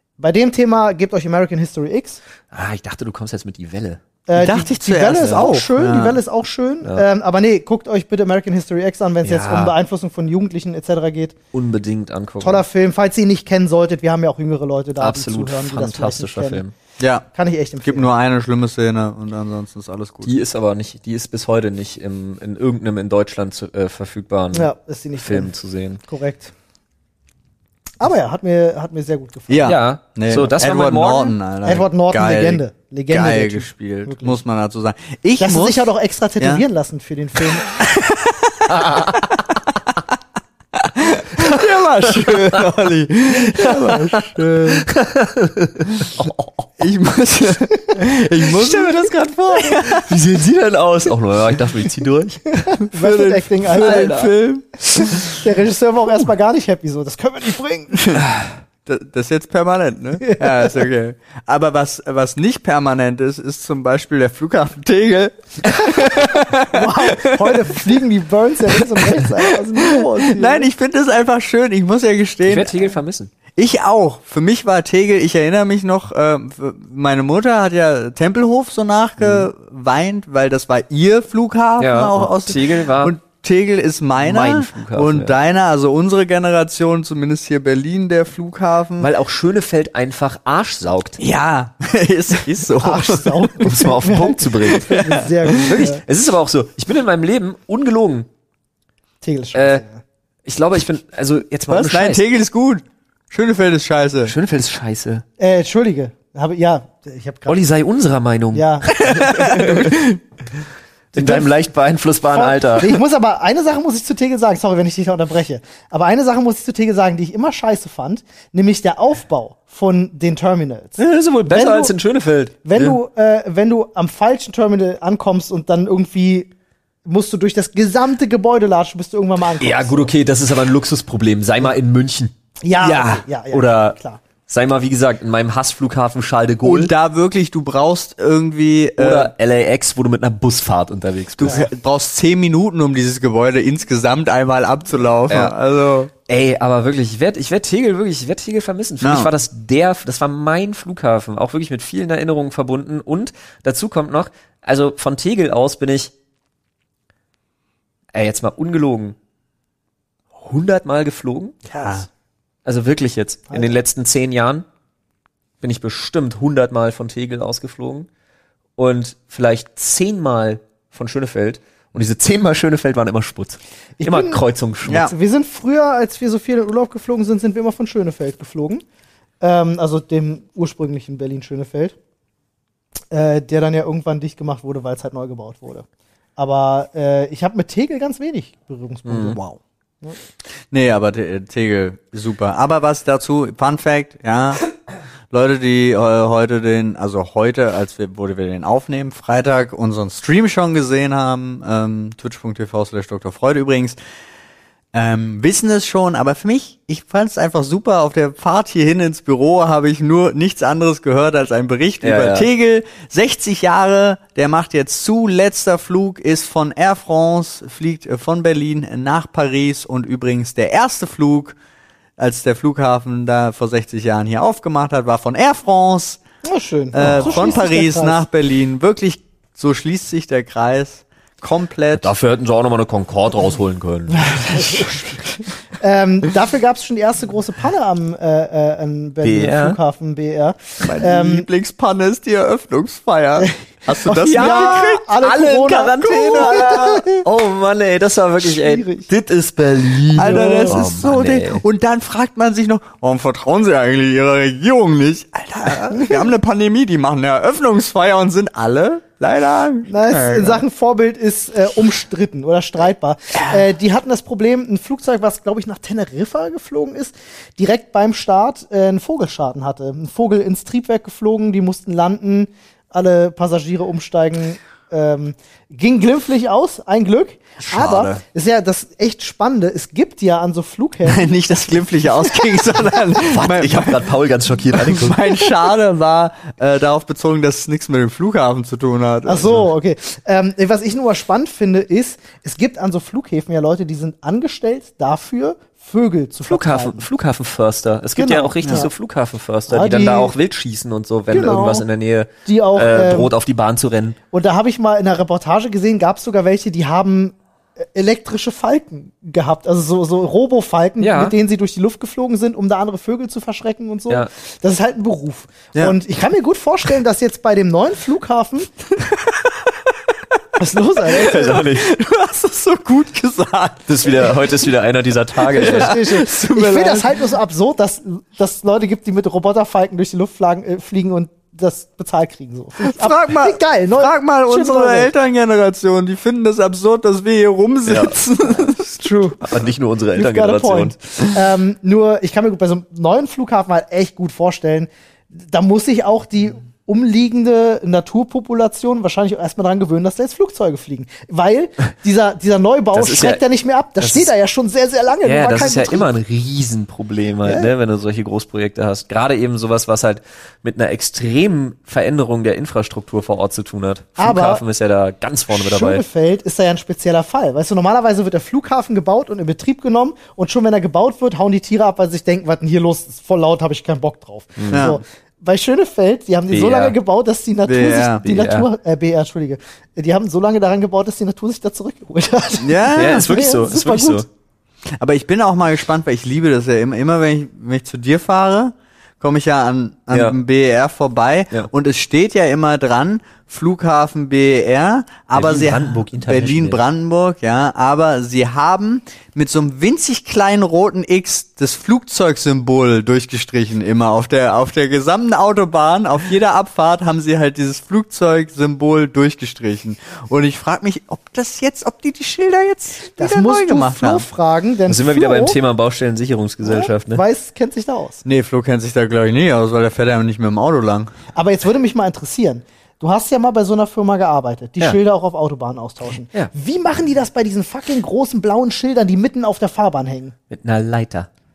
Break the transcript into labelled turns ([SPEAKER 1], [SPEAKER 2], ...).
[SPEAKER 1] Bei dem Thema gebt euch American History X.
[SPEAKER 2] Ah, ich dachte, du kommst jetzt mit die Welle.
[SPEAKER 1] Äh,
[SPEAKER 3] Dachte
[SPEAKER 1] die,
[SPEAKER 3] ich
[SPEAKER 1] die
[SPEAKER 3] zuerst,
[SPEAKER 1] Welle ist
[SPEAKER 3] ja.
[SPEAKER 1] auch
[SPEAKER 3] Auch,
[SPEAKER 1] schön,
[SPEAKER 3] ja.
[SPEAKER 1] die Welle ist auch schön. Ähm, aber nee, guckt euch bitte American History X an, wenn es
[SPEAKER 2] Ja.
[SPEAKER 1] jetzt um Beeinflussung von Jugendlichen etc. geht.
[SPEAKER 2] Unbedingt angucken.
[SPEAKER 1] Toller Film, falls ihr ihn nicht kennen solltet. Wir haben ja auch jüngere Leute da,
[SPEAKER 2] Absolut
[SPEAKER 1] die zuhören, die das vielleicht nicht
[SPEAKER 2] fantastischer
[SPEAKER 1] kennen.
[SPEAKER 2] Film.
[SPEAKER 3] Ja.
[SPEAKER 1] Kann ich echt
[SPEAKER 3] Gibt
[SPEAKER 1] empfehlen.
[SPEAKER 3] nur eine schlimme Szene und ansonsten ist alles gut.
[SPEAKER 2] Die ist aber nicht, die ist bis heute nicht im, in irgendeinem in Deutschland zu, äh, verfügbaren
[SPEAKER 1] ja, ist die nicht
[SPEAKER 2] Film
[SPEAKER 1] drin.
[SPEAKER 2] zu sehen.
[SPEAKER 1] Korrekt. Aber ja, hat mir, hat mir sehr gut gefallen.
[SPEAKER 3] ja.
[SPEAKER 2] Ja. So, das war
[SPEAKER 3] Edward
[SPEAKER 2] mein Morgen.
[SPEAKER 3] Norton, Alter.
[SPEAKER 1] Edward Norton,
[SPEAKER 3] geil,
[SPEAKER 1] Legende. Legende der
[SPEAKER 3] Geil
[SPEAKER 1] Typ.
[SPEAKER 3] gespielt,
[SPEAKER 1] Wirklich.
[SPEAKER 3] muss man dazu sagen. Ich
[SPEAKER 1] Das
[SPEAKER 3] muss,
[SPEAKER 1] muss sich hat auch extra tätowieren lassen für den Film.
[SPEAKER 3] Der war schön, Olli. Der war schön.
[SPEAKER 1] Oh.
[SPEAKER 3] Ich muss, ich muss
[SPEAKER 1] mir das gerade vor.
[SPEAKER 2] Wie sehen sie denn aus? Auch nur, ja, ich dachte, ich zieh durch.
[SPEAKER 1] Für den, Acting,
[SPEAKER 3] für den
[SPEAKER 1] Alter.
[SPEAKER 3] Film.
[SPEAKER 1] Der Regisseur war auch erstmal gar nicht happy so. Das können wir nicht bringen.
[SPEAKER 3] Das das ist jetzt permanent, ne? Ja, ist okay. Aber was, was nicht permanent ist, ist zum Beispiel der Flughafen Tegel.
[SPEAKER 1] Wow, heute fliegen die Burns ja links und rechts. Alter. Was ist denn los hier?
[SPEAKER 3] Nein, ich finde das einfach schön. Ich muss ja
[SPEAKER 2] Ich
[SPEAKER 3] gestehen,
[SPEAKER 2] werde Tegel vermissen.
[SPEAKER 3] Ich auch. Für mich war Tegel, ich erinnere mich noch, äh, f- meine Mutter hat ja Tempelhof so nachgeweint, weil das war ihr Flughafen
[SPEAKER 2] Mhm. Ja,
[SPEAKER 3] auch
[SPEAKER 2] und
[SPEAKER 3] aus
[SPEAKER 2] Tegel war
[SPEAKER 3] und Tegel ist meiner
[SPEAKER 2] mein Flughafen,
[SPEAKER 3] und
[SPEAKER 2] ja.
[SPEAKER 3] deiner, also unsere Generation, zumindest hier Berlin der
[SPEAKER 1] Hm.
[SPEAKER 3] Flughafen.
[SPEAKER 2] Weil auch Schönefeld einfach Arsch saugt.
[SPEAKER 3] ja, ist, ist so.
[SPEAKER 1] Arschsau.
[SPEAKER 2] Um es mal auf den Punkt zu bringen.
[SPEAKER 1] Sehr gut. Äh,
[SPEAKER 2] Wirklich,
[SPEAKER 1] Ja.
[SPEAKER 2] es ist aber auch so, ich bin in meinem Leben ungelogen.
[SPEAKER 1] Tegel ist
[SPEAKER 2] Äh,
[SPEAKER 1] scheiße.
[SPEAKER 2] ich glaube, ich bin, also jetzt mal
[SPEAKER 3] Was?
[SPEAKER 2] ohne
[SPEAKER 3] Nein,
[SPEAKER 2] Scheiß.
[SPEAKER 3] Tegel ist gut. Schönefeld ist scheiße.
[SPEAKER 2] Schönefeld ist scheiße.
[SPEAKER 1] Äh, Entschuldige. Habe, ja, ich habe gerade.
[SPEAKER 2] Olli sei unserer Meinung.
[SPEAKER 1] Ja,
[SPEAKER 2] In deinem leicht beeinflussbaren Alter.
[SPEAKER 1] Ich muss aber, eine Sache muss ich zu Tegel sagen, sorry, wenn ich dich da unterbreche. Aber eine Sache muss ich zu Tegel sagen, die ich immer scheiße fand, nämlich der Aufbau von den Terminals.
[SPEAKER 2] Ne, Das ist ja wohl besser
[SPEAKER 1] Wenn du-
[SPEAKER 2] als in Schönefeld.
[SPEAKER 1] Wenn
[SPEAKER 2] Ja.
[SPEAKER 1] du, äh, wenn du am falschen Terminal ankommst und dann irgendwie musst du durch das gesamte Gebäude latschen, bis du irgendwann mal ankommst.
[SPEAKER 2] Ja, gut, okay, das ist aber ein Luxusproblem. Sei mal in München.
[SPEAKER 1] Ja,
[SPEAKER 2] ja.
[SPEAKER 1] okay, ja, ja,
[SPEAKER 2] Oder
[SPEAKER 1] klar.
[SPEAKER 2] sei mal, wie gesagt, in meinem Hassflughafen Charles de Gaulle
[SPEAKER 3] Und da wirklich, du brauchst irgendwie, äh,
[SPEAKER 2] oder LAX, wo du mit einer Busfahrt unterwegs
[SPEAKER 3] du
[SPEAKER 2] bist.
[SPEAKER 3] brauchst zehn Minuten, um dieses Gebäude insgesamt einmal abzulaufen.
[SPEAKER 2] Ja.
[SPEAKER 3] Also
[SPEAKER 2] Ey, aber wirklich, ich werde ich werd Tegel wirklich, ich werde Tegel vermissen. Für
[SPEAKER 3] Ja.
[SPEAKER 2] mich war das der, das war mein Flughafen, auch wirklich mit vielen Erinnerungen verbunden. Und dazu kommt noch, also von Tegel aus bin ich, ey, jetzt mal ungelogen, hundertmal geflogen.
[SPEAKER 3] ja.
[SPEAKER 2] Also wirklich jetzt, in den letzten zehn Jahren bin ich bestimmt hundertmal von Tegel ausgeflogen und vielleicht zehnmal von Schönefeld. Und diese zehnmal Schönefeld waren immer Sputz. immer
[SPEAKER 1] bin-
[SPEAKER 2] Kreuzungsschmutz.
[SPEAKER 3] Ja.
[SPEAKER 1] Wir sind früher, als wir so viel in Urlaub geflogen sind, sind wir immer von Schönefeld geflogen. Ähm, also dem ursprünglichen Berlin-Schönefeld. Äh, der dann ja irgendwann dicht gemacht wurde, weil es halt neu gebaut wurde. Aber äh, ich habe mit Tegel ganz wenig Berührungspunkte.
[SPEAKER 3] Mhm.
[SPEAKER 1] Wow.
[SPEAKER 3] Nee, aber Te- äh, Tegel, super. Aber was dazu, Fun Fact, ja. Leute, die äh, heute den, also heute, als wir, wo wir den aufnehmen, Freitag unseren Stream schon gesehen haben, ähm, twitch.tv slash Dr. Freude übrigens, ähm, wissen es schon, aber für mich, ich fand es einfach super. Auf der Fahrt hierhin ins Büro habe ich nur nichts anderes gehört als einen Bericht
[SPEAKER 2] Ja,
[SPEAKER 3] über
[SPEAKER 2] ja.
[SPEAKER 3] Tegel. 60 Jahre, der macht jetzt zu. Letzter Flug ist von Air France, fliegt äh, von Berlin nach Paris und übrigens der erste Flug, als der Flughafen da vor 60 Jahren hier aufgemacht hat, war von Air France
[SPEAKER 1] Oh, schön.
[SPEAKER 3] äh,
[SPEAKER 1] So
[SPEAKER 3] von
[SPEAKER 1] schließt sich der
[SPEAKER 3] Paris
[SPEAKER 1] Kreis.
[SPEAKER 3] nach Berlin. Wirklich, so schließt sich der Kreis komplett.
[SPEAKER 2] Dafür hätten sie auch nochmal eine Concorde rausholen können.
[SPEAKER 1] Ähm, dafür gab es schon die erste große Panne am äh, äh, an Berliner
[SPEAKER 2] BR?
[SPEAKER 1] Flughafen BR.
[SPEAKER 3] Meine
[SPEAKER 1] Ähm,
[SPEAKER 3] Lieblingspanne ist die Eröffnungsfeier. Hast du das
[SPEAKER 1] ja,
[SPEAKER 3] mitgekriegt?
[SPEAKER 1] alle Corona-
[SPEAKER 2] Alter. Oh Mann, ey, das war wirklich,
[SPEAKER 1] Schwierig.
[SPEAKER 2] ey, das ist Berlin.
[SPEAKER 3] Alter, das
[SPEAKER 2] Oh
[SPEAKER 3] ist so
[SPEAKER 2] Mann,
[SPEAKER 3] dick.
[SPEAKER 2] ey.
[SPEAKER 3] Und dann fragt man sich noch, warum vertrauen sie eigentlich ihrer Regierung nicht? Alter, wir haben eine Pandemie, die machen eine Eröffnungsfeier und sind alle leider.
[SPEAKER 1] Na, es- in Sachen Vorbild ist äh, umstritten oder streitbar. Äh, die hatten das Problem, ein Flugzeug, was glaube ich nach Teneriffa geflogen ist, direkt beim Start äh, einen Vogelschaden hatte. Ein Vogel ins Triebwerk geflogen, die mussten landen, alle Passagiere umsteigen. Ähm, ging glimpflich aus, ein Glück. Aber ist ja das echt Spannende. Es gibt ja an so Flughäfen
[SPEAKER 3] nicht das glimpfliche ausging, sondern mein,
[SPEAKER 2] Ich habe gerade Paul ganz schockiert angeguckt.
[SPEAKER 3] mein Schade war äh, darauf bezogen, dass es nichts mit dem Flughafen zu tun hat.
[SPEAKER 1] Ach
[SPEAKER 2] Also,
[SPEAKER 1] so, okay. Ähm, was ich nur mal spannend finde, ist, es gibt an so Flughäfen ja Leute, die sind angestellt dafür, Vögel zu
[SPEAKER 2] Flughafen,
[SPEAKER 1] vertreiben.
[SPEAKER 2] Flughafenförster. Es gibt
[SPEAKER 1] Genau.
[SPEAKER 2] ja auch richtig
[SPEAKER 1] Ja.
[SPEAKER 2] so Flughafenförster,
[SPEAKER 1] Ja,
[SPEAKER 2] die, dann
[SPEAKER 1] die-
[SPEAKER 2] da auch wild schießen und so, wenn
[SPEAKER 1] Genau.
[SPEAKER 2] irgendwas in der Nähe
[SPEAKER 1] Die auch,
[SPEAKER 2] äh,
[SPEAKER 1] ähm,
[SPEAKER 2] droht, auf die Bahn zu rennen.
[SPEAKER 1] Und da habe ich mal in einer Reportage gesehen, gab es sogar welche, die haben äh, elektrische Falken gehabt, also so, so Robo-Falken,
[SPEAKER 2] Ja.
[SPEAKER 1] mit denen sie durch die Luft geflogen sind, um da andere Vögel zu verschrecken und so.
[SPEAKER 2] Ja.
[SPEAKER 1] Das ist halt ein Beruf.
[SPEAKER 3] Ja.
[SPEAKER 1] Und ich kann mir gut vorstellen, dass jetzt bei dem neuen Flughafen Was ist los, Alter?
[SPEAKER 3] Du hast es so gut gesagt.
[SPEAKER 2] Das ist wieder, heute ist wieder einer dieser Tage.
[SPEAKER 1] Ich
[SPEAKER 2] ey.
[SPEAKER 1] verstehe schon. Ich
[SPEAKER 3] mir
[SPEAKER 1] finde
[SPEAKER 3] leid.
[SPEAKER 1] das halt nur so absurd, dass dass es Leute gibt, die mit Roboterfalken durch die Luft flagen, äh, fliegen und das bezahlt kriegen. So. Finde ich ab-
[SPEAKER 3] Frag mal,
[SPEAKER 1] finde ich geil, neu-
[SPEAKER 3] frag mal
[SPEAKER 1] schöne
[SPEAKER 3] unsere
[SPEAKER 1] neue Welt.
[SPEAKER 3] Elterngeneration, die finden das absurd, dass wir hier rumsitzen.
[SPEAKER 1] True.
[SPEAKER 2] Und nicht nur unsere
[SPEAKER 1] You've got a
[SPEAKER 2] Elterngeneration.
[SPEAKER 1] point. ähm, nur, ich kann mir gut bei so einem neuen Flughafen halt echt gut vorstellen, da muss sich auch die umliegende Naturpopulation wahrscheinlich auch erstmal daran gewöhnen, dass da jetzt Flugzeuge fliegen. Weil dieser, dieser Neubau
[SPEAKER 2] Das ist
[SPEAKER 1] schreckt ja,
[SPEAKER 2] ja-
[SPEAKER 1] nicht mehr ab. Da
[SPEAKER 2] das
[SPEAKER 1] steht
[SPEAKER 2] ist-
[SPEAKER 1] er ja schon sehr, sehr lange.
[SPEAKER 2] Ja,
[SPEAKER 1] Nur war
[SPEAKER 2] das
[SPEAKER 1] kein
[SPEAKER 2] ist ja
[SPEAKER 1] Betrieb.
[SPEAKER 2] immer ein Riesenproblem, halt, ne, wenn du solche Großprojekte hast. Gerade eben sowas, was halt mit einer extremen Veränderung der Infrastruktur vor Ort zu tun hat.
[SPEAKER 1] Aber-
[SPEAKER 2] Flughafen ist ja da ganz vorne mit dabei.
[SPEAKER 1] Schönefeld ist da ja ein spezieller Fall. Weißt du, normalerweise wird der Flughafen gebaut und in Betrieb genommen und schon wenn er gebaut wird, hauen die Tiere ab, weil sie sich denken, was denn hier los ist, voll laut, habe ich keinen Bock drauf.
[SPEAKER 3] Mhm. Ja.
[SPEAKER 1] So. Bei Schönefeld, die haben die so
[SPEAKER 2] BR.
[SPEAKER 1] lange gebaut, dass die Natur
[SPEAKER 3] BR.
[SPEAKER 1] sich, die
[SPEAKER 2] BR.
[SPEAKER 1] Natur, äh, BR, Entschuldige, die haben so lange daran gebaut, dass die Natur sich da zurückgeholt hat.
[SPEAKER 3] Ja,
[SPEAKER 2] Ja, ist wirklich
[SPEAKER 1] Nee,
[SPEAKER 2] so,
[SPEAKER 1] ist
[SPEAKER 2] ist wirklich
[SPEAKER 1] super
[SPEAKER 2] so.
[SPEAKER 3] Aber ich bin auch mal gespannt, weil ich liebe das ja immer. Immer wenn ich, wenn ich zu dir fahre, komme ich ja an, an
[SPEAKER 2] Ja.
[SPEAKER 3] dem BER vorbei
[SPEAKER 2] Ja.
[SPEAKER 3] und es steht ja immer dran, Flughafen BER, aber sie
[SPEAKER 2] Berlin-Brandenburg International.
[SPEAKER 3] Berlin-Brandenburg, ja, aber sie haben mit so einem winzig kleinen roten X das Flugzeugsymbol durchgestrichen immer auf der auf der gesamten Autobahn, auf jeder Abfahrt haben sie halt dieses Flugzeugsymbol durchgestrichen und ich frage mich, ob das jetzt, ob die die Schilder jetzt
[SPEAKER 1] Das
[SPEAKER 3] wieder neu
[SPEAKER 1] musst du
[SPEAKER 3] gemacht
[SPEAKER 1] Flo
[SPEAKER 3] haben.
[SPEAKER 1] fragen, denn
[SPEAKER 2] Dann sind wir wieder
[SPEAKER 1] Flo
[SPEAKER 2] beim Thema Baustellensicherungsgesellschaft, ne?
[SPEAKER 1] weiß, kennt sich da aus.
[SPEAKER 3] Nee, Flo kennt sich da glaube ich nicht aus, weil der fährt ja nicht mit dem Auto lang.
[SPEAKER 1] Aber jetzt würde mich mal interessieren. Du hast ja mal bei so einer Firma gearbeitet, die
[SPEAKER 2] Ja.
[SPEAKER 1] Schilder auch auf Autobahnen austauschen.
[SPEAKER 2] Ja.
[SPEAKER 1] Wie machen die das bei diesen fucking großen blauen Schildern, die mitten auf der Fahrbahn hängen?
[SPEAKER 2] Mit einer Leiter.